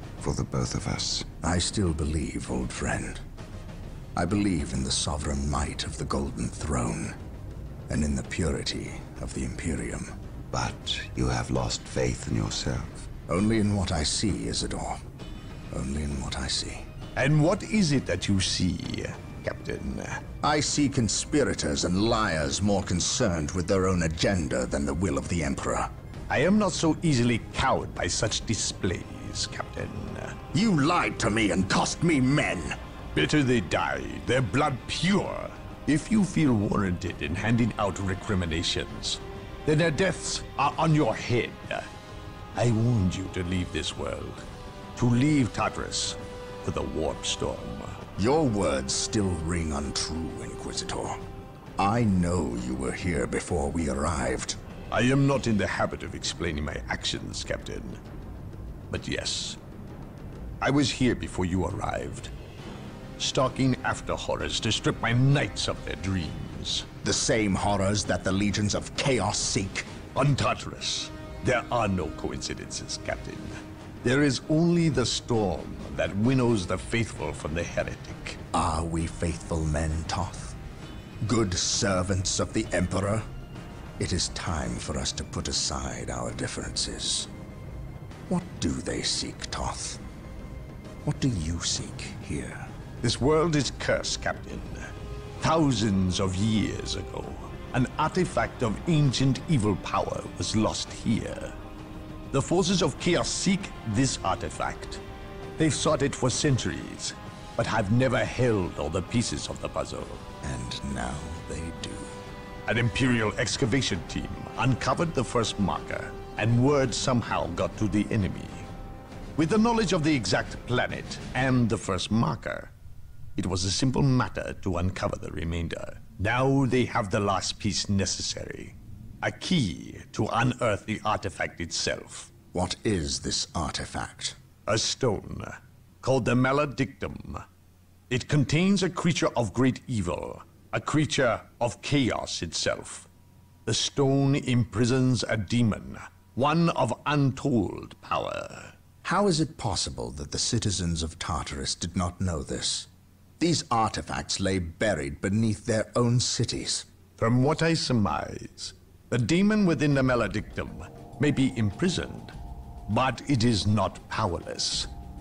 for the both of us. I still believe, old friend. I believe in the sovereign might of the Golden Throne, and in the purity of the Imperium. But you have lost faith in yourself. Only in what I see, Isador. Only in what I see. And what is it that you see, Captain? I see conspirators and liars more concerned with their own agenda than the will of the Emperor. I am not so easily cowed by such displays, Captain. You lied to me and cost me men. Better they die, their blood pure. If you feel warranted in handing out recriminations, then their deaths are on your head. I warned you to leave this world, to leave Tartarus for the warp storm. Your words still ring untrue, Inquisitor. I know you were here before we arrived. I am not in the habit of explaining my actions, Captain. But yes, I was here before you arrived, stalking after horrors to strip my knights of their dreams. The same horrors that the legions of chaos seek. On Tartarus, there are no coincidences, Captain. There is only the storm that winnows the faithful from the heretic. Are we faithful men, Toth? Good servants of the Emperor? It is time for us to put aside our differences. What do they seek, Toth? What do you seek here? This world is cursed, Captain. Thousands of years ago, an artifact of ancient evil power was lost here. The forces of chaos seek this artifact. They've sought it for centuries, but have never held all the pieces of the puzzle. And now they do. An Imperial excavation team uncovered the first marker, and word somehow got to the enemy. With the knowledge of the exact planet and the first marker, it was a simple matter to uncover the remainder. Now they have the last piece necessary. A key to unearth the artifact itself. What is this artifact? A stone, called the Maledictum. It contains a creature of great evil, a creature of chaos itself. The stone imprisons a demon, one of untold power. How is it possible that the citizens of Tartarus did not know this? These artifacts lay buried beneath their own cities. From what I surmise, the demon within the Maledictum may be imprisoned, but it is not powerless.